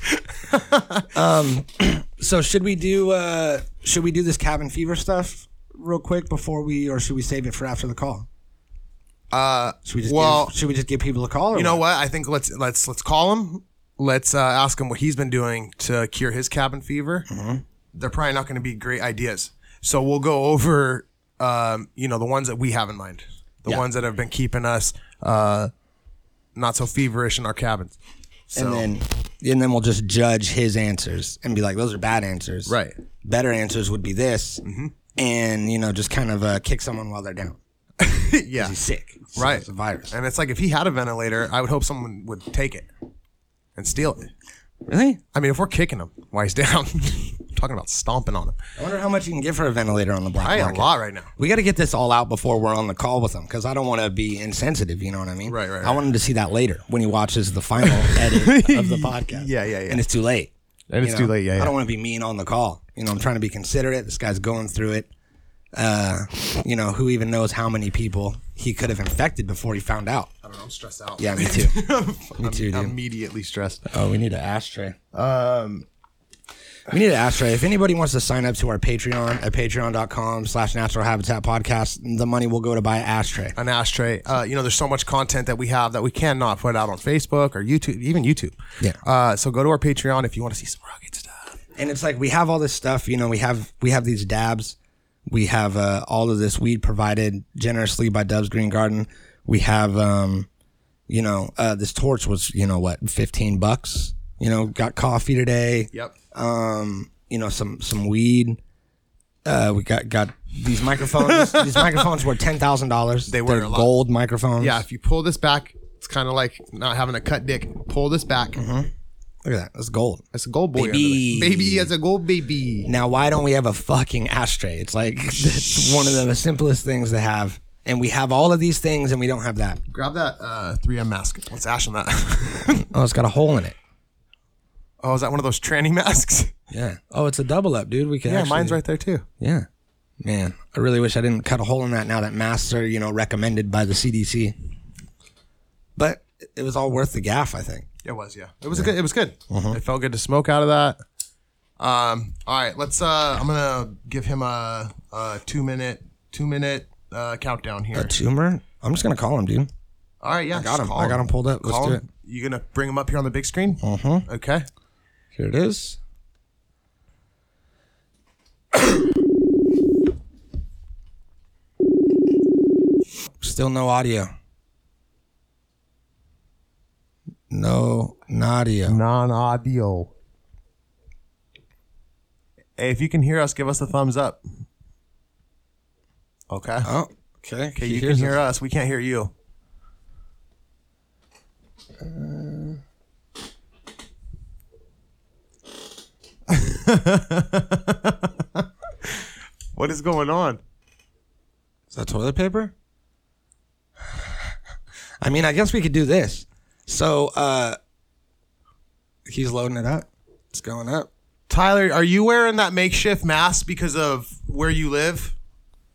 So should we do uh should we do this cabin fever stuff real quick before we or should we save it for after the call? Uh should we just well- give, should we just give people a call or You know what? I think let's let's let's call him. Let's uh, ask him what he's been doing to cure his cabin fever. Mm-hmm. They're probably not going to be great ideas. So we'll go over, um, you know, the ones that we have in mind, the Yeah. ones that have been keeping us uh, not so feverish in our cabins. So, and then and then we'll just judge his answers and be like those are bad answers. Right. Mm-hmm. Better answers would be this. And you know just kind of uh, kick someone while they're down. yeah, He's sick. It's- Right. It's a virus. and it's like if he had a ventilator, I would hope someone would take it and steal it. Really? I mean, if we're kicking him while he's down, talking about stomping on him, I wonder how much you can get for a ventilator on the black I ain't market. a lot right now. We got to get this all out before we're on the call with him because I don't want to be insensitive. You know what I mean? Right, right, I right. want him to see that later when he watches the final edit of the podcast. Yeah, yeah, yeah. And it's too late. And you know? I don't want to be mean on the call. You know, I'm trying to be considerate. This guy's going through it. Uh, you know, who even knows how many people he could have infected before he found out? I don't know, I'm stressed out. Yeah, me too. me too, dude. immediately stressed. Oh, we need an ashtray. Um, we need an ashtray. If anybody wants to sign up to our Patreon at patreon.com slash natural habitat podcast, the money will go to buy an ashtray. An ashtray. Uh, you know, there's so much content that we have that we cannot put out on Facebook or YouTube, even YouTube. Yeah. Uh, so go to our Patreon if you want to see some rugged stuff. And it's like we have all this stuff, you know, we have we have these dabs. We have uh, all of this weed provided generously by Dove's Green Garden. We have um, you know, uh, this torch was, you know, what, fifteen bucks. You know, got coffee today. Yep. um, you know, some some weed. Uh, we got got these microphones. these microphones were ten thousand dollars. They were a lot. gold microphones. Yeah. If you pull this back, it's kind of like not having a cut dick. Pull this back. look at that. That's gold. It's a gold boy. Mm-hmm. under Baby. there. Baby. It's a gold baby. Now, why don't we have a fucking ashtray? It's like that's one of the simplest things to have, and we have all of these things, and we don't have that. Grab that uh, 3M mask. Let's ash on that. Oh, it's got a hole in it. oh, is that one of those tranny masks? Yeah. Oh, it's a double up, dude. We can. Yeah, actually- mine's right there too. Yeah. Man, I really wish I didn't cut a hole in that now that masks are, you know, recommended by the CDC. But it was all worth the gaff, I think. It was, yeah. It was a good. It was good. Mm-hmm. It felt good to smoke out of that. Um. All right. Let's. Uh. I'm gonna give him a, a two minute two minute uh, countdown here. A tumor? I'm just gonna call him, dude. All right. Yeah. I got him. I got him pulled up. Let's do it. You gonna bring him up here on the big screen? Mm-hmm. Okay. Here it is. Still no audio. No, not audio. Non audio. Hey, if you can hear us, give us a thumbs up. Okay. Oh, okay. okay. You can hear us. We can't hear you. what is going on? Is that toilet paper? I mean, I guess we could do this. So, uh, he's loading it up. It's going up. Tyler, are you wearing that makeshift mask because of where you live